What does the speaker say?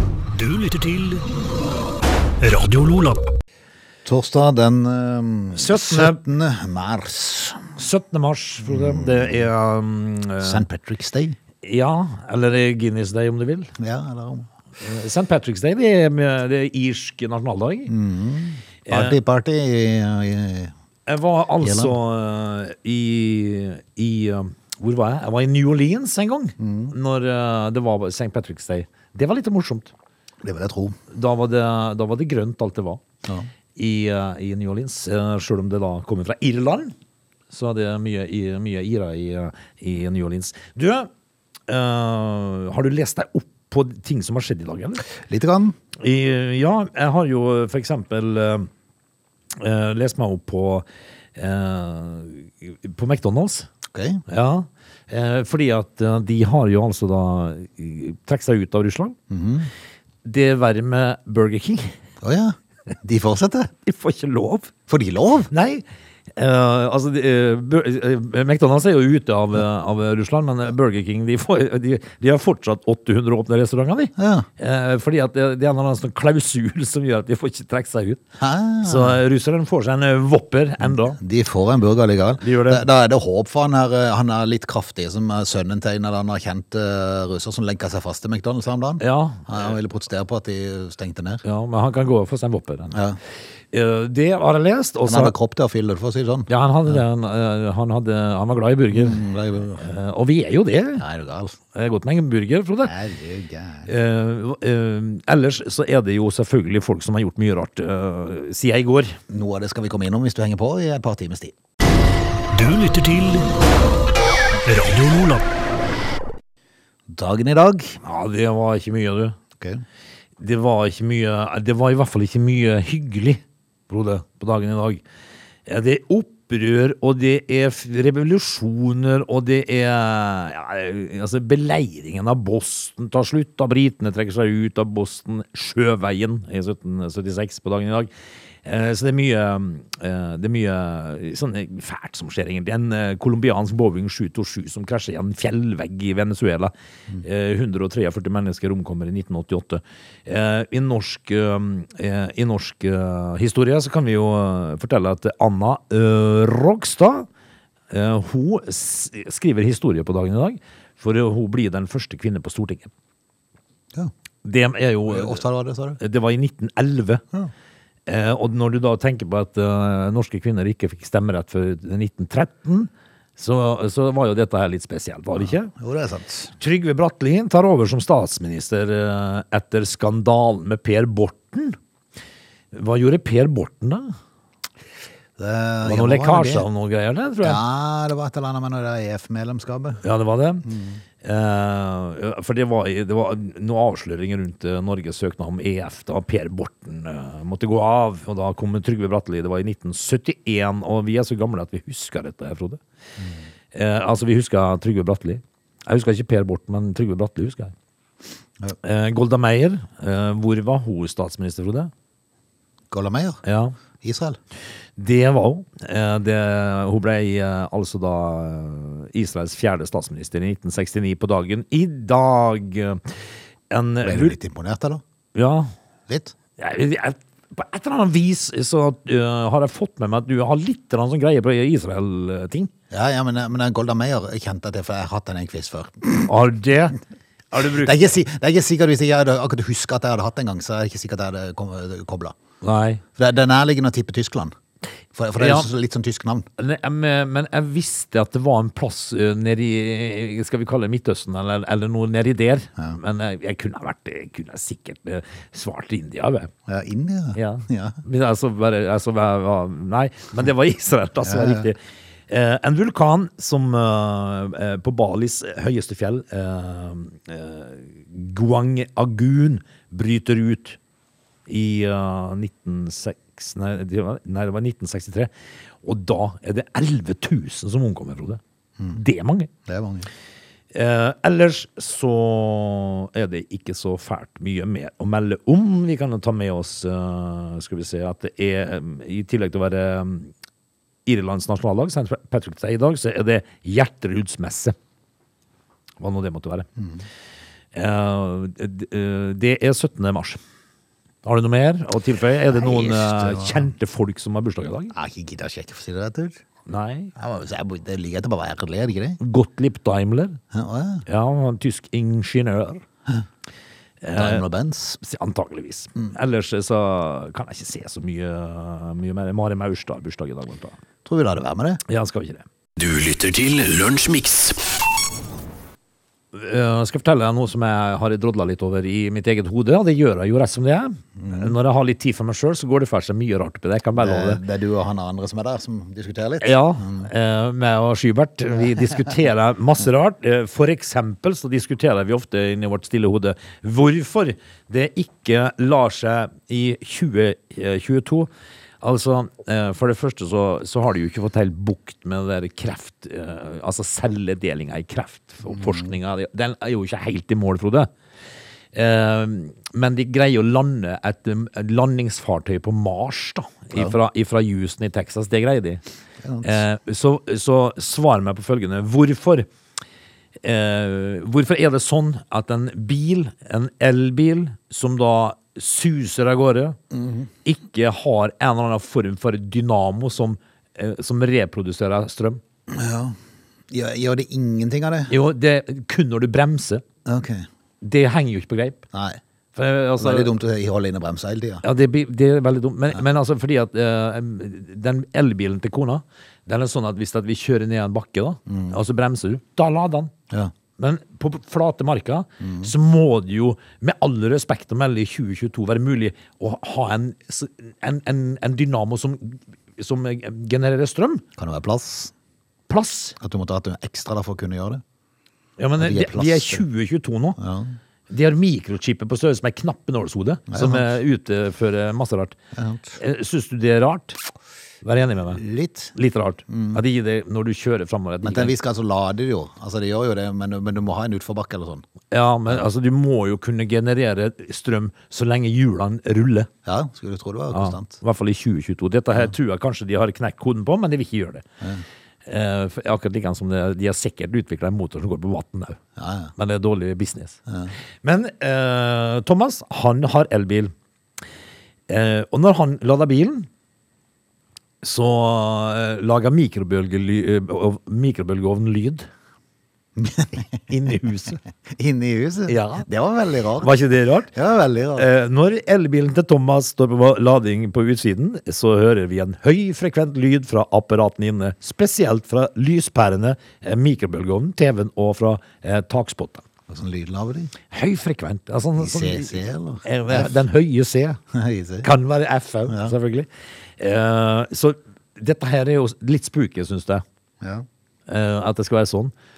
Du lytter til Radio Lola. Torsdag den eh, 17. 17. mars. 17. mars, Frode. Det er um, eh, St. Patrick's Day. Ja, eller det er Guinness Day, om du vil. Ja, eller Eh, St. Patrick's Day det er, det er irsk nasjonaldag. Party, party i, i Jeg var altså eh, i, i eh, Hvor var jeg? Jeg var i New Orleans en gang, når eh, det var St. Patrick's Day. Det var litt morsomt. Det vil jeg tro. Da var det, da var det grønt, alt det var. Ja. I, eh, I New Orleans. Eh, Selv om det da kommer fra Irland, så er det mye, i- mye irer i, eh, i New Orleans. Du, eh, har du lest deg opp på ting som har skjedd i dag, eller? Lite grann. I, ja, jeg har jo eh, for eksempel eh, eh, lest meg opp på eh, på McDonald's. Ok. Ja, eh, fordi at eh, de har jo altså da eh, trukket seg ut av Russland. Det verre med Burger King. Å ja. De fortsetter. De får ikke lov. Får de lov? Nei. Eh, altså, de, eh, Bur- eh, McDonald's er jo ute av, eh, av Russland, men eh, Burger King de, får, de, de har fortsatt 800 åpne restauranter. de. Ja. Eh, fordi at det, det er en eller annen sånn klausul som gjør at de får ikke trekke seg ut. Ah. Så eh, russeren får seg en eh, vopper enda. De får en burger legal. De gjør det. Da, da er det håp for han her, eh, han er litt kraftig, som er sønnen til en eller annen kjent eh, russer som lenka seg fast til McDonald's her om dagen. Ja, Han ville protestere på at de stengte ned. ja, men han kan gå og få seg en vopper. han. Ja. Eh, det har jeg lest. og Han så- hadde kropp til å fylle det, for å si det sånn. Ja, han, hadde det. Han, eh, han, hadde, han var glad i burger. Mm, det er jo- Eh, Og vi er jo det. Nei, er du gal? Det er godt med en burger, Frode. Er du gal? Eh, eh, ellers så er det jo selvfølgelig folk som har gjort mye rart eh, siden i går. Noe av det skal vi komme innom hvis du henger på i et par timers tid. Du lytter til Radio Lola. Dagen i dag Ja, det var ikke mye, du. Ok. Det var ikke mye Det var i hvert fall ikke mye hyggelig, Frode, på dagen i dag. Eh, Det er opprør, og det er f- revolusjoner, og det er ja, Altså, beleiringen av Boston tar slutt, da britene trekker seg ut av Boston sjøveien i 1776 på dagen i dag. Eh, Så det er mye, eh, det er mye sånn fælt som skjer, egentlig. En eh, colombiansk Boeing 727 som krasjer i en fjellvegg i Venezuela. Eh, 143 mennesker omkommer i 1988. Eh, I norsk, eh, i norsk eh, historie så kan vi jo eh, fortelle at Anna eh, Rogstad eh, hun s- skriver historie på dagen i dag, for eh, hun blir den første kvinne på Stortinget. Ja. Det er jo Hvor ofte var det, sa du? det var i 1911. Ja. Eh, og når du da tenker på at eh, norske kvinner ikke fikk stemmerett før 1913, så, så var jo dette her litt spesielt, var det ikke? Jo, det er sant. Trygve Bratteli tar over som statsminister eh, etter skandalen med Per Borten. Hva gjorde Per Borten, da? Det Var det noen lekkasjer av noen greier der, tror jeg? Ja, det var et eller annet med E det EF-medlemskapet. Ja, det var det. Eh, for det var, det var noen avsløringer rundt eh, Norges søknad om EF da Per Borten eh, måtte gå av. Og da kom Trygve Bratteli. Det var i 1971, og vi er så gamle at vi husker dette, her, Frode. Eh, altså, vi husker Trygve Bratteli. Jeg husker ikke Per Borten, men Trygve Bratteli husker jeg. Eh, Golda Meir, eh, hvor var hun statsminister, Frode? Gollameier? Ja. Israel? Det var hun. Eh, det, hun ble eh, altså da eh, Israels fjerde statsminister i 1969 på dagen. I dag eh, en, Ble du litt imponert, eller? Ja. Litt? Jeg, jeg, på et eller annet vis så eh, har jeg fått med meg at du har litt eller annen sånn greie på Israel-ting. Ja, ja, men, men den Goldameyer jeg kjente at jeg, for jeg har hatt den en quiz før. Har det Har Det du er brukt ikke, si- det er ikke sikkert hvis jeg hadde akkurat huska at jeg hadde hatt den en gang, så er det ikke sikkert jeg hadde kobla. Nei. Det det er nærliggende å tippe Tyskland. For, for det er Ja. jo så- litt sånn tysk navn. Ne- eh, Men men jeg visste at det var en plass eh, nedi eh, Skal vi kalle det Midtøsten, eller, eller noe nedi der. Men eh, jeg, jeg kunne ha vært Jeg kunne sikkert eh, svart India. Jeg. Ja, India? Ja. ja. Men altså, bare, altså, hva- hva- nei, men det var Israel, da, som var riktig. Eh, en vulkan som eh, eh, på Balis høyeste fjell, eh, eh, Guang Agun, bryter ut i eh, 1906, nei, det var, nei, det var 1963. Og da er det 11 000 som omkommer, Frode. Det er mange. Det er mange. Eh, ellers så er det ikke så fælt mye mer å melde om. Vi kan jo ta med oss eh, skal vi se, at det er, eh, i tillegg til å være eh, Irlands nasjonaldag, St. Patrick's Day i dag, så er det Gjerterudsmesse. hva nå det måtte være. Mm. Eh, d- eh, det er 17. mars. Har du noe mer å tilføye? Er det Nei, noen jeg synes det eh, var- kjente folk som har bursdag i dag? Jeg har ikke giddet å sjekke, for å si det rett ut. Nei. Jeg må jo si, jeg burde- Det ligger etter bare å være ærlig, er det ikke det? Gottlieb Daimler. Ja, å ja. Ja, han var en tysk ingeniør. Daimler Benz. Antakeligvis. Ellers så kan jeg ikke se så mye, mye mer. Mari Maurstad har bursdag i dag. blant annet. Tror vi lar det være med det. Ja, skal vi ikke det. Du lytter til Lunsjmix. Eh, skal fortelle deg noe som jeg har drodla litt over i mitt eget hode, og det gjør jeg jo rett som det er. Når jeg har litt tid for meg sjøl, så går det for seg mye rart oppi det. Jeg kan bare love Det, Mm. det. det er du og han andre som er der, som diskuterer litt. Ja, eh, meg og Skybert, vi diskuterer masse rart. Eh, For eksempel så diskuterer vi ofte inni vårt stille hode hvorfor det ikke lar seg i 2022. Altså, eh, for det første så, så har de jo ikke fått helt bukt med det der kreft, eh, altså celledelinga i kreftforskninga. Den er jo ikke helt i mål, Frode. Eh, men de greier å lande et, um, et landingsfartøy på Mars, da. Ifra, ifra Houston i Texas. Det greier de. Eh, så, så svar meg på følgende. Hvorfor? Eh, hvorfor er det sånn at en bil, en elbil, som da suser av gårde, ikke har en eller annen form for dynamo som, eh, som reproduserer strøm? Gjør, gjør det ingenting av det? Jo, det er kun når du bremser. Ok. Det henger jo ikke på greip. Nei. For, eh, altså- Veldig dumt å holde inn og bremse hele tida. Ja, det, blir- det er veldig dumt. Men, men altså, fordi at eh, den elbilen til kona, den er sånn at hvis at vi kjører ned en bakke, da, og så bremser du, da lader den. Ja. Men på flate marka så må det jo, med all respekt å melde, i 2022 være mulig å ha en, s- en, en, en dynamo som, som genererer strøm. Kan det være plass? Plass. At du måtte hatt noe ekstra der for å kunne gjøre det? Ja, men det de, gir plass de er til- 2022 nå. De har mikrochipper på størrelse med knappenålshode, som eh, utfører masse rart. sant. Eh, Syns du det er rart? Vær enig med meg. Litt. Litt rart. At de gir det når du kjører framover. Mm. Men til en viss grad så lader det jo. Altså, det gjør jo det, men, men du må ha en utforbakke eller sånn. Ja, men altså, du må jo kunne generere strøm så lenge hjulene ruller. Ja, skulle du tro det var Ja, konstant. I hvert fall i 2022. Dette her tror jeg kanskje de har knekt koden på, men de vil ikke gjøre det. Eh, for akkurat like som det, De har sikkert utvikla en motor som går på vann òg, Ja, ja. men det er dårlig business. Men eh, Thomas han har elbil. Eh, og når han lader bilen, så eh, lager mikrobølgely- eh, mikrobølgeovnen lyd. Inni huset. Inne i huset? Ja. Det var veldig rart. Var ikke det rart? Det var veldig rart. Eh, Når elbilen til Thomas står på lading på utsiden, så hører vi en høyfrekvent lyd fra apparatene inne, spesielt fra lyspærene, eh, mikrobølgeovnen, TV-en og fra eh, takspotta. Hva sånn lyd lager de? Høyfrekvent. Altså, I CC, eller? Eh, Den høye C. Høye C. Kan være F òg, selvfølgelig. Eh, Så dette her er jo litt spooky, syns jeg. Ja. eh, At det skal være sånn.